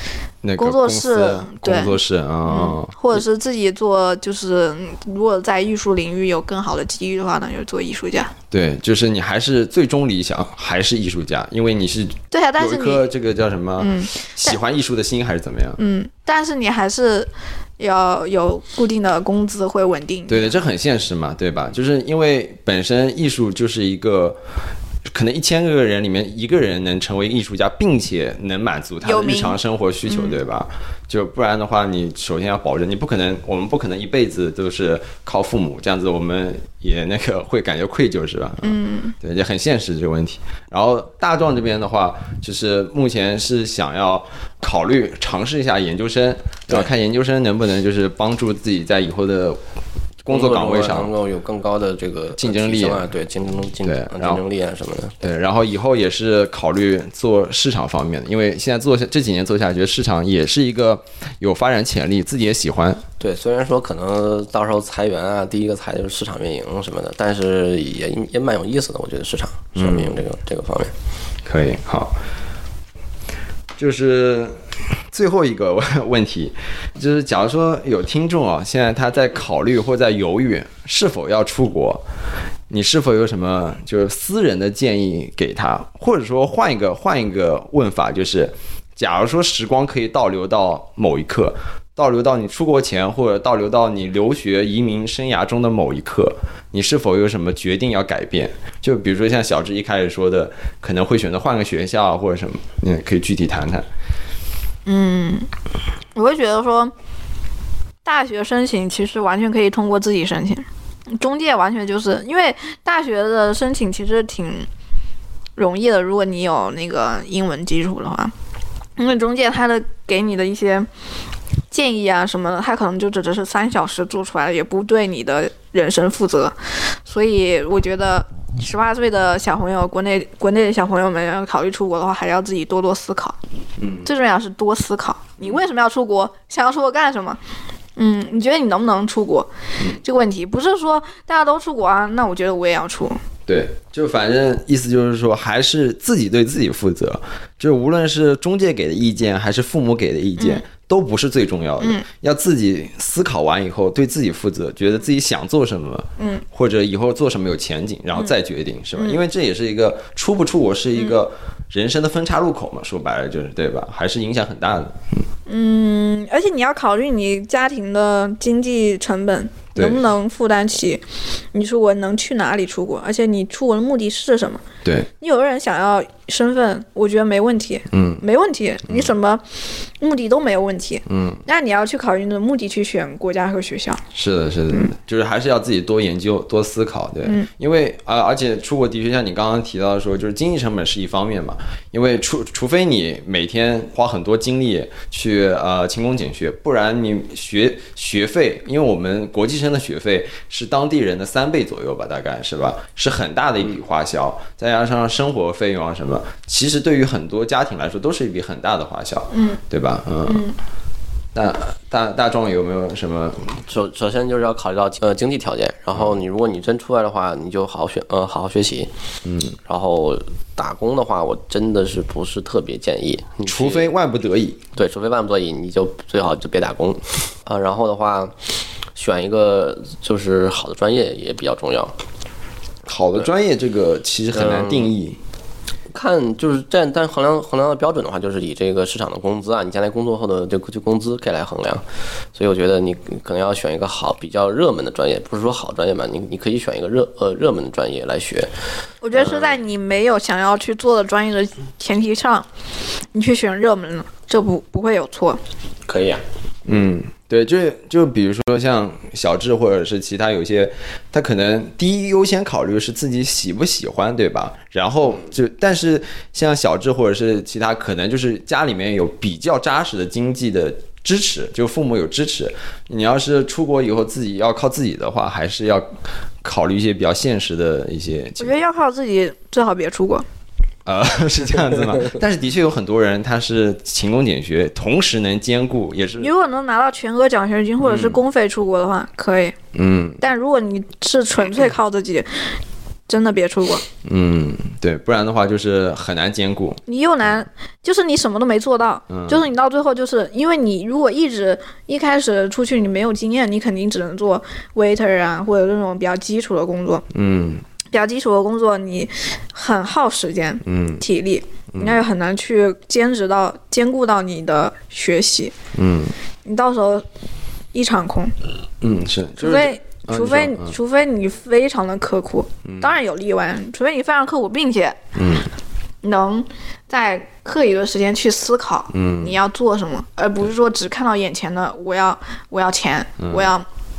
那个工作室公司对嗯工作室啊、或者是自己做，就是嗯如果在艺术领域有更好的机遇的话呢，就是做艺术家。对，就是你还是最终理想还是艺术家，因为你是对啊，但有是一你颗这个叫什么、喜欢艺术的心还是怎么样？嗯，但是你还是要有固定的工资会稳定。对对，这很现实嘛，对吧？就是因为本身艺术就是一个。可能一千个人里面一个人能成为艺术家，并且能满足他有的日名常生活需求，对吧？就不然的话，你首先要保证，你不可能，我们不可能一辈子都是靠父母这样子，我们也那个会感觉愧疚，是吧？嗯，对，也很现实这个问题。然后大壮这边的话，就是目前是想要考虑尝试一下研究生，然后看研究生能不能就是帮助自己在以后的工作岗位中啊上能。够有更高的这个竞争力提升啊，对竞争竞对竞然后争力啊什么的。对，然后以后也是考虑做市场方面的，因为现在做下这几年做下来，觉得市场也是一个有发展潜力，自己也喜欢。对，虽然说可能到时候裁员啊，第一个裁就是市场运营什么的，但是也也蛮有意思的，我觉得市场市场运营这嗯个、这个方面。可以，好，就是最后一个问问题， 就是假如说有听众啊，现在他在考虑或在犹豫是否要出国，你是否有什么就是私人的建议给他？或者说换一个换一个问法，就是假如说时光可以倒流到某一刻，倒流到你出国前，或者倒流到你留学移民生涯中的某一刻，你是否有什么决定要改变？就比如说像小智一开始说的，可能会选择换个学校啊或者什么，你可以具体谈谈。嗯我会觉得说，大学申请其实完全可以通过自己申请，中介完全就是因为大学的申请其实挺容易的，如果你有那个英文基础的话，因为中介他的给你的一些建议啊什么的，他可能就只是三小时做出来，也不对你的人生负责，所以我觉得。十八岁的小朋友，国内国内的小朋友们要考虑出国的话，还要自己多多思考。嗯最重要是多思考，你为什么要出国？想要出国干什么？嗯，你觉得你能不能出国？嗯这个问题不是说大家都出国啊，那我觉得我也要出。对，就反正意思就是说，还是自己对自己负责。就是无论是中介给的意见，还是父母给的意见，都不是最重要的。要自己思考完以后，对自己负责，觉得自己想做什么，嗯，或者以后做什么有前景，然后再决定，是吧？因为这也是一个出不出国是一个人生的分岔路口嘛，说白了就是对吧？还是影响很大的。嗯，而且你要考虑你家庭的经济成本对能不能负担起，你出国能去哪里出国，而且你出国的目的是什么？对，你有的人想要身份，我觉得没问题，嗯，没问题，你什么目的都没有问题，嗯，那你要去考虑你的目的去选国家和学校，是的，是的，就是还是要自己多研究、多思考，对，因为啊、而且出国的确像你刚刚提到的说，就是经济成本是一方面嘛，因为除除非你每天花很多精力去呃勤工俭学，不然你学学费，因为我们国际生的学费是当地人的三倍左右吧，大概是吧，是很大的一笔花销，再加上生活费用啊什么，其实对于很多家庭来说都是一笔很大的花销，嗯，对吧？嗯，那大大壮有没有什么？首首先就是要考虑到呃经济条件，然后你如果你真出来的话，你就好好学，呃，好好学习，嗯，然后打工的话，我真的是不是特别建议，你去除非万不得已，对，除非万不得已，你就最好就别打工， 啊，然后的话，选一个就是好的专业也比较重要，好的专业这个其实很难定义。看就是但但衡量衡量的标准的话，就是以这个市场的工资啊，你将来工作后的这个就工资可以来衡量。所以我觉得你可能要选一个好、比较热门的专业，不是说好专业吧，你你可以选一个热呃热门的专业来学。我觉得是在你没有想要去做的专业的前提上，你去选热门的，这不不会有错。可以啊，嗯，对，就是就比如说像小智或者是其他有些，他可能第一优先考虑是自己喜不喜欢，对吧？然后就但是像小智或者是其他，可能就是家里面有比较扎实的经济的。支持就父母有支持，你要是出国以后自己要靠自己的话，还是要考虑一些比较现实的一些我情觉得要靠自己，最好别出国。呃， 是这样子吗？但是的确有很多人他是勤工俭学，同时能兼顾，也是你如果能拿到全额奖学金或者是公费出国的话，可以。嗯但如果你是纯粹靠自己，真的别出国。嗯，对，不然的话就是很难兼顾。你又难，就是你什么都没做到，就是你到最后就是因为你如果一直一开始出去你没有经验，你肯定只能做 waiter 啊或者那种比较基础的工作，嗯比较基础的工作你很耗时间嗯体力，那也很难去兼职到兼顾到你的学习，嗯你到时候一场空，嗯，是，就除是非。啊除非你说嗯除非你非常的刻苦，当然有例外。除非你非常刻苦，并且嗯能在刻意的时间去思考，嗯你要做什么，而不是说只看到眼前的我要我要钱，嗯我要